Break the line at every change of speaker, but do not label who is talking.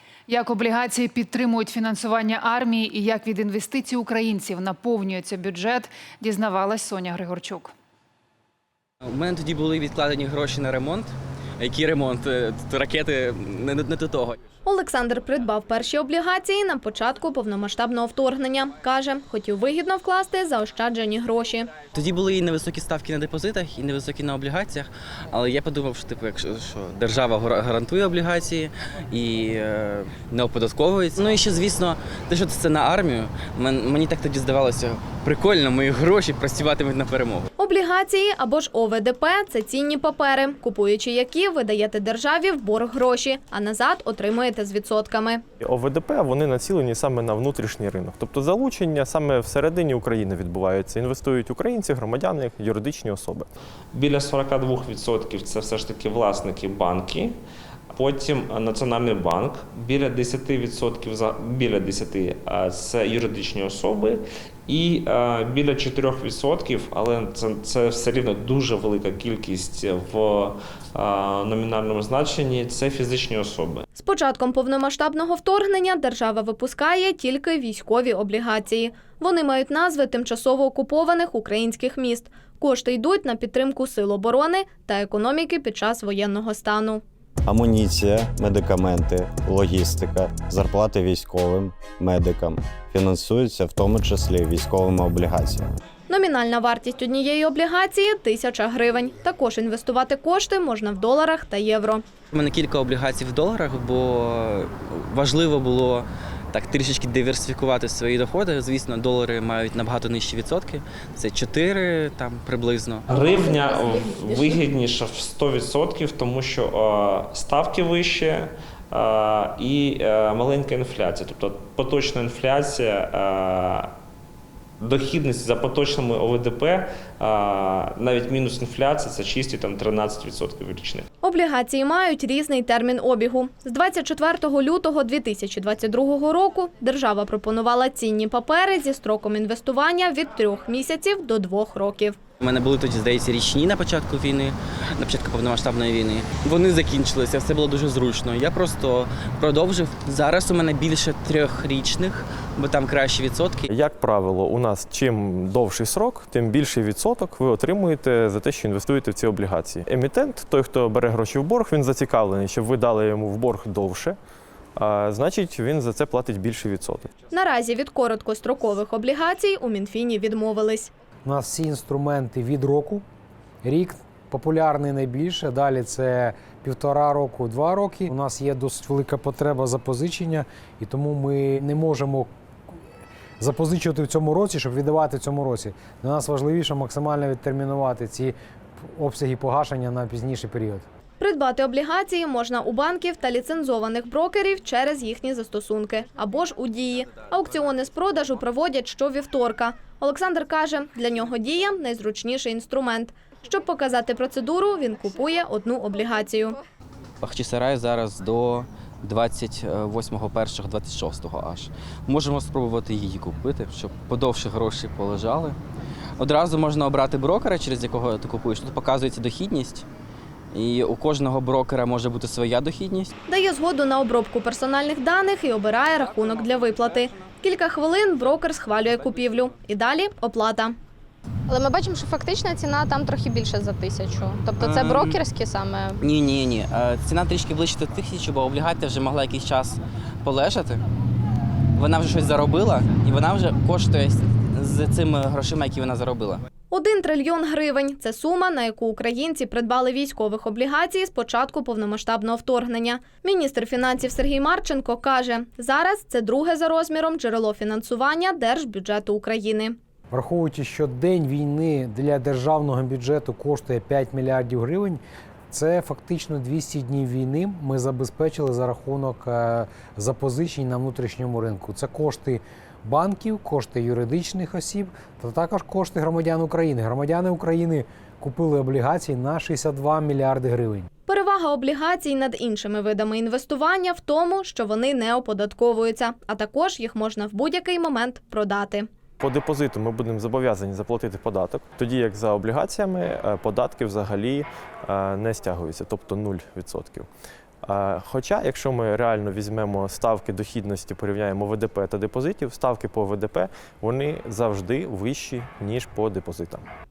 Як облігації підтримують фінансування армії і як від інвестицій українців наповнюється бюджет, дізнавалась Соня Григорчук.
У мене тоді були відкладені гроші на ремонт. Який ремонт? Е, Ракети не, не, не до того.
Олександр придбав перші облігації на початку повномасштабного вторгнення. Каже, хотів вигідно вкласти заощаджені гроші.
Тоді були і невисокі ставки на депозитах, і невисокі на облігаціях. Але я подумав, що типу, якщо що держава гарантує облігації і е, не оподатковується. Ну і ще, звісно, те, що це на армію, мені так тоді здавалося прикольно, мої гроші працюватимуть на перемогу.
Облігації або ж ОВДП – це цінні папери, купуючи які ви даєте державі в борг гроші, а назад отримуєте з відсотками.
ОВДП вони націлені саме на внутрішній ринок, тобто залучення саме всередині України відбувається. Інвестують українці, громадяни, юридичні особи.
Біля 42% це все ж таки власники банки. Потім Національний банк, біля 10%, за- біля 10 а, це юридичні особи, і е, біля 4%, але це, це все рівно дуже велика кількість в е, номінальному значенні. Це фізичні особи.
З початком повномасштабного вторгнення держава випускає тільки військові облігації. Вони мають назви тимчасово окупованих українських міст. Кошти йдуть на підтримку сил оборони та економіки під час воєнного стану.
Амуніція, медикаменти, логістика, зарплати військовим, медикам фінансуються в тому числі військовими облігаціями.
Номінальна вартість однієї облігації – тисяча гривень. Також інвестувати кошти можна в доларах та євро.
У мене кілька облігацій в доларах, бо важливо було так трішечки диверсифікувати свої доходи. Звісно, долари мають набагато нижчі відсотки. Це 4 там приблизно.
Гривня вигідніша в 100%, тому що ставки вищі і е, маленька інфляція. Тобто поточна інфляція, дохідність за поточними ОВДП, навіть мінус інфляція це чисті там 13% річних.
Облігації мають різний термін обігу. З 24 лютого 2022 року держава пропонувала цінні папери зі строком інвестування від трьох місяців до двох років.
У мене були тоді, здається, річні на початку війни, на початку повномасштабної війни. Вони закінчилися, все було дуже зручно. Я просто продовжив. Зараз у мене більше трьохрічних, бо там кращі відсотки.
Як правило, у нас чим довший срок, тим більший відсоток ви отримуєте за те, що інвестуєте в ці облігації. Емітент, той, хто бере гроші в борг, він зацікавлений, щоб ви дали йому в борг довше. А, значить, він за це платить більший відсоток.
Наразі від короткострокових облігацій у Мінфіні відмовились.
У нас всі інструменти від року. Рік популярний найбільше. Далі це півтора року, два роки. У нас є досить велика потреба запозичення, і тому ми не можемо запозичувати в цьому році, щоб віддавати в цьому році. Для нас важливіше максимально відтермінувати ці обсяги погашення на пізніший період.
Придбати облігації можна у банків та ліцензованих брокерів через їхні застосунки або ж у дії. Аукціони з продажу проводять щовівторка. Олександр каже, для нього дія найзручніший інструмент. Щоб показати процедуру, він купує одну облігацію.
Бахчисарай зараз до 28.01.26 аж. Можемо спробувати її купити, щоб подовше гроші полежали. Одразу можна обрати брокера, через якого ти купуєш. Тут показується дохідність. І у кожного брокера може бути своя дохідність.
Дає згоду на обробку персональних даних і обирає рахунок для виплати. Кілька хвилин брокер схвалює купівлю. І далі оплата.
Але ми бачимо, що фактична ціна там трохи більше за тисячу. Тобто це
Ем.
брокерські саме.
Ні, ні, ні. Е, Ціна трішки ближче до тисячі, бо облігація вже могла якийсь час полежати. Вона вже щось заробила, і вона вже коштує з цими грошима, які вона заробила.
Один трильйон гривень це сума, на яку українці придбали військових облігацій з початку повномасштабного вторгнення. Міністр фінансів Сергій Марченко каже, зараз це друге за розміром джерело фінансування держбюджету України.
Враховуючи, що день війни для державного бюджету коштує 5 мільярдів гривень, це фактично 200 днів війни ми забезпечили за рахунок е, запозичень на внутрішньому ринку. Це кошти банків, кошти юридичних осіб та також кошти громадян України. Громадяни України купили облігації на 62 мільярди гривень.
Перевага Перевага облігацій над іншими видами інвестування в тому, що вони не оподатковуються, а також їх можна в будь-який момент продати.
По депозиту ми будемо зобов'язані заплатити податок, тоді як за облігаціями е, податки взагалі е, не стягуються, тобто 0%. Е, Хоча, якщо ми реально візьмемо ставки дохідності, порівняємо ВДП та депозитів, ставки по ВДП вони завжди вищі ніж по депозитам.